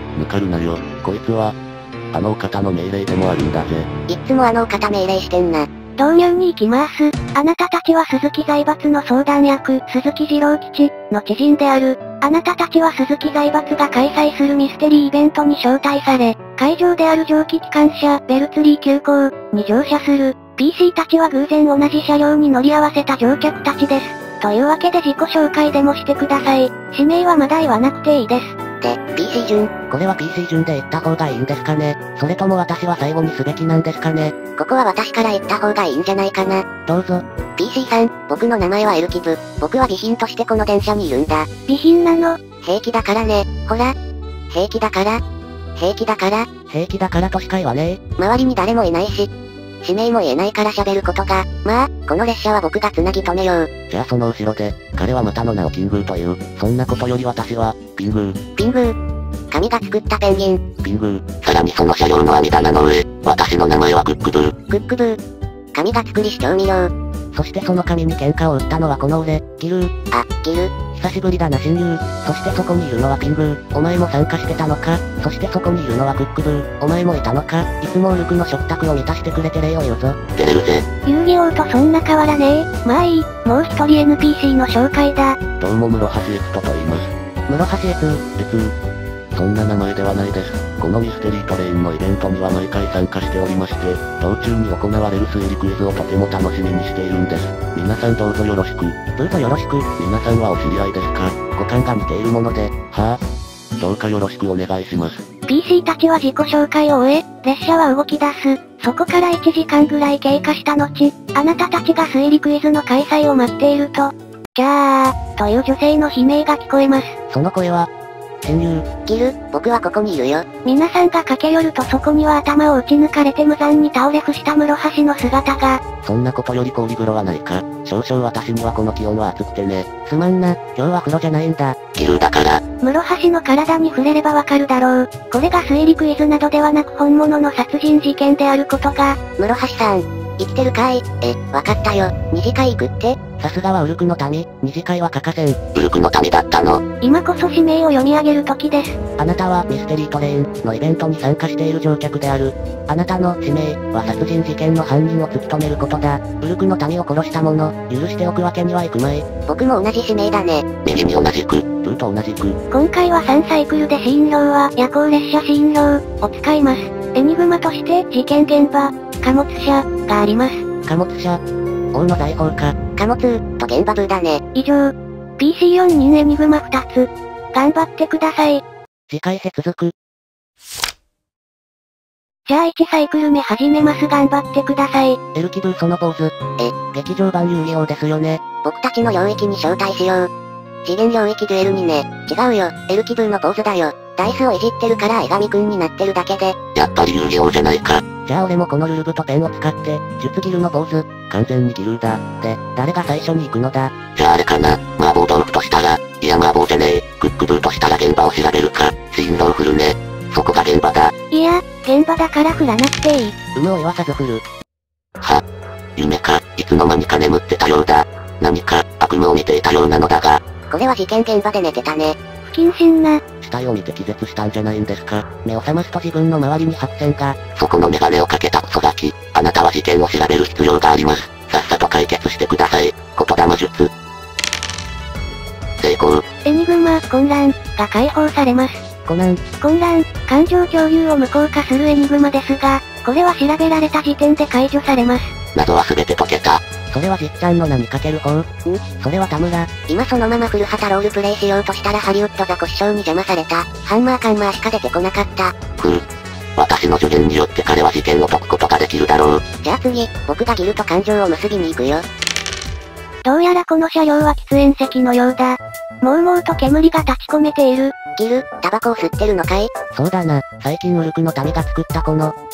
抜かるなよ。こいつは、あのお方の命令でもあるんだぜ。いっつもあのお方命令してんな。導入に行きます。あなたたちは鈴木財閥の相談役、鈴木次郎吉の知人である。あなたたちは鈴木財閥が開催するミステリーイベントに招待され、会場である蒸気機関車、ベルツリー急行に乗車する。PC たちは偶然同じ車両に乗り合わせた乗客たちです。というわけで自己紹介でもしてください。氏名はまだ言わなくていいです。で、PC 順、これは PC 順で言った方がいいんですかねそれとも私は最後にすべきなんですかねここは私から言った方がいいんじゃないかな。どうぞ。PC さん、僕の名前はエルキブ。僕は備品としてこの電車にいるんだ。備品なの？平気だからね。ほら。平気だから。平気だから。平気だからとしか言わね周りに誰もいないし。指名も言えないから喋ることが。まあ、この列車は僕が繋ぎ止めよう。え。じゃあその後ろで、彼はまたの名をキングーという。そんなことより私は、ピングー、ピングー。神が作ったペンギン。ピングー。さらにその車両の網棚の上、私の名前はクックブー。クックブー。神が作りし調味料。そしてその紙に喧嘩を売ったのはこの俺、ギルー。あ、ギル。久しぶりだな親友。そしてそこにいるのはピングー。お前も参加してたのかそしてそこにいるのはクックブー。お前もいたのかいつもウルクの食卓を満たしてくれて礼を言うぞ。出れるぜ。遊戯王とそんな変わらねえ。まあいい、もう一人 NPC の紹介だ。どうも室橋エと言います。室橋エツ。えつそんな名前ではないです。このミステリートレインのイベントには毎回参加しておりまして、道中に行われる推理クイズをとても楽しみにしているんです。皆さんどうぞよろしく。どうぞよろしく。皆さんはお知り合いですか？五感が似ているもので、はぁ、どうかよろしくお願いします。PC たちは自己紹介を終え、列車は動き出す。そこから1時間ぐらい経過した後、あなたたちが推理クイズの開催を待っていると、キャー、という女性の悲鳴が聞こえます。その声は、親友、ギル、僕はここにいるよ。皆さんが駆け寄るとそこには頭を打ち抜かれて無残に倒れ伏した室橋の姿が。そんなことより氷風呂はないか少々私にはこの気温は暑くてね。すまんな、今日は風呂じゃないんだ。ギルだから、室橋の体に触れればわかるだろう。これが推理クイズなどではなく本物の殺人事件であることが。室橋さん、生きてるかい？え、わかったよ。二次会行くって？さすがはウルクの民、二次会は欠かせん。ウルクの民だったの？今こそ指名を読み上げる時です。あなたはミステリートレインのイベントに参加している乗客である。あなたの使命は殺人事件の犯人を突き止めることだ。ウルクの民を殺した者、許しておくわけにはいくまい。僕も同じ指名だね。右に同じく、ルーと同じく。今回は3サイクルでシーンローは夜行列車シーンローを使います。エニグマとして事件現場、貨物車があります。貨物車、王の財宝か。貨物、と現場部だね。以上。PC4 人エニグマ2つ。頑張ってください。次回へ続く。じゃあ1サイクル目始めます頑張ってください。エルキブーそのポーズ。え、劇場版遊戯王ですよね。僕たちの領域に招待しよう。次元領域デュエルにね。違うよ、エルキブーのポーズだよ。ダイスをいじってるから江上くんになってるだけで。やっぱり遊戯王じゃないか。じゃあ俺もこのルルブとペンを使って、術ギルのポーズ、完全にギルだ。で、誰が最初に行くのだじゃああれかな。麻婆豆腐としたら、いや麻婆じゃねえ。クックブーとしたら現場を調べるか。シーンローフルね。そこが現場だ。いや、現場だから振らなくていい。有無を言わさず振る。は、夢か、いつの間にか眠ってたようだ。何か、悪夢を見ていたようなのだが、これは事件現場で寝てたね。不謹慎な。死体を見て気絶したんじゃないんですか？目を覚ますと自分の周りに白線が。そこのメガネをかけたクソガキ。あなたは事件を調べる必要があります。さっさと解決してください。言霊術。成功。エニグマ、混乱、が解放されます。コナン、混乱、感情共有を無効化するエニグマですが、これは調べられた時点で解除されます。謎は全て解けた。それはじっちゃんの名にかける方んそれは田村。今そのまま古畑ロールプレイしようとしたらハリウッドザコシショウに邪魔された。ハンマーカンマーしか出てこなかった。ふう。私の助言によって彼は事件を解くことができるだろう。じゃあ次、僕がギルと感情を結びに行くよ。どうやらこの車両は喫煙席のようだ。もうもうと煙が立ち込めている。ギル、タバコを吸ってるのかい？そうだな、最近ウルクの民が作ったこの、